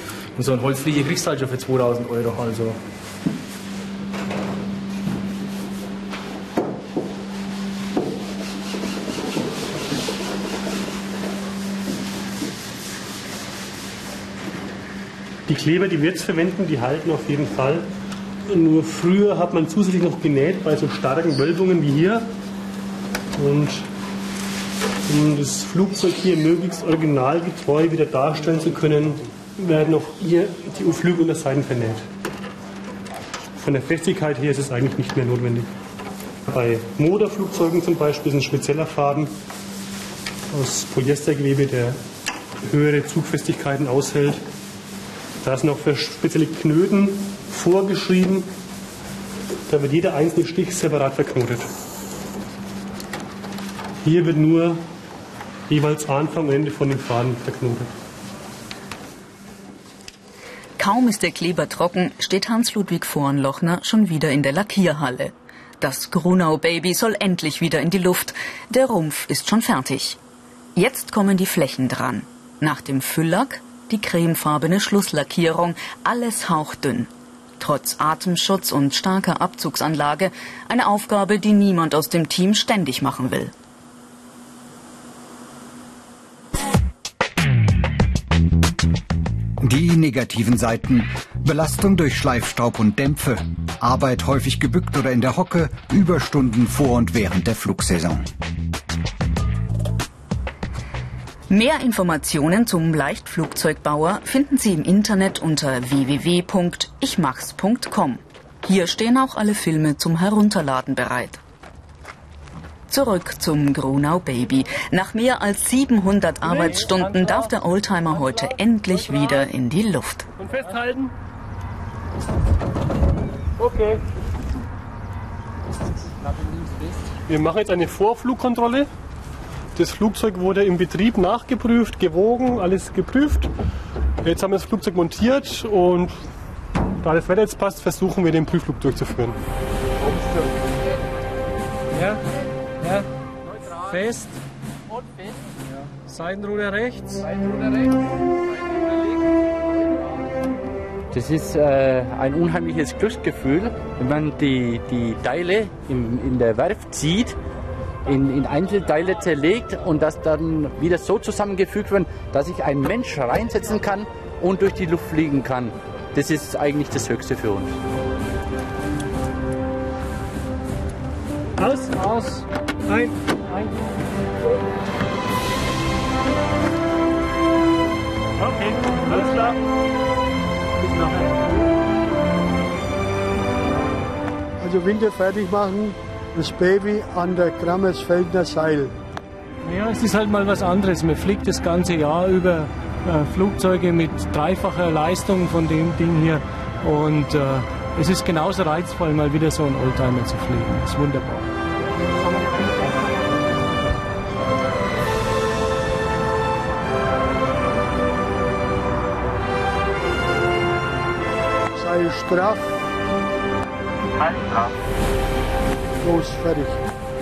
Und so ein Holzfliege kriegst du halt schon für 2.000 Euro. Also Die Kleber, die wir jetzt verwenden, die halten auf jeden Fall. Nur früher hat man zusätzlich noch genäht bei so starken Wölbungen wie hier. Und um das Flugzeug hier möglichst originalgetreu wieder darstellen zu können, werden auch hier die Flügel und das Seiten vernäht. Von der Festigkeit her ist es eigentlich nicht mehr notwendig. Bei Motorflugzeugen zum Beispiel ist ein spezieller Faden aus Polyestergewebe, der höhere Zugfestigkeiten aushält. Da ist noch für spezielle Knöten vorgeschrieben. Da wird jeder einzelne Stich separat verknotet. Hier wird nur jeweils Anfang und Ende von dem Faden verknotet. Kaum ist der Kleber trocken, steht Hans-Ludwig Vornlochner schon wieder in der Lackierhalle. Das Grunau Baby soll endlich wieder in die Luft. Der Rumpf ist schon fertig. Jetzt kommen die Flächen dran. Nach dem Fülllack die cremefarbene Schlusslackierung, alles hauchdünn. Trotz Atemschutz und starker Abzugsanlage eine Aufgabe, die niemand aus dem Team ständig machen will. Die negativen Seiten. Belastung durch Schleifstaub und Dämpfe. Arbeit häufig gebückt oder in der Hocke. Überstunden vor und während der Flugsaison. Mehr Informationen zum Leichtflugzeugbauer finden Sie im Internet unter www.ichmachs.com. Hier stehen auch alle Filme zum Herunterladen bereit. Zurück zum Grunau Baby. Nach mehr als 700 Arbeitsstunden darf der Oldtimer heute endlich wieder in die Luft. Und festhalten. Okay. Wir machen jetzt eine Vorflugkontrolle. Das Flugzeug wurde im Betrieb nachgeprüft, gewogen, alles geprüft. Jetzt haben wir das Flugzeug montiert und da das Wetter jetzt passt, versuchen wir den Prüfflug durchzuführen. Ja, ja. Fest. Und fest. Ja. Seitenruder rechts. Seitenruder rechts. Das ist äh, ein unheimliches Glücksgefühl, wenn man die, die Teile in, in der Werft sieht in, in Einzelteile zerlegt und das dann wieder so zusammengefügt wird, dass sich ein Mensch reinsetzen kann und durch die Luft fliegen kann. Das ist eigentlich das Höchste für uns. Aus, aus, ein, ein. Okay, alles klar. Bis nachher. Also Winter fertig machen, das Baby an der Grammersfeldner Seil. Ja, es ist halt mal was anderes. Man fliegt das ganze Jahr über äh, Flugzeuge mit dreifacher Leistung von dem Ding hier. Und äh, es ist genauso reizvoll, mal wieder so einen Oldtimer zu fliegen. Das ist wunderbar. Seil straff. Halt straff. Los, fertig.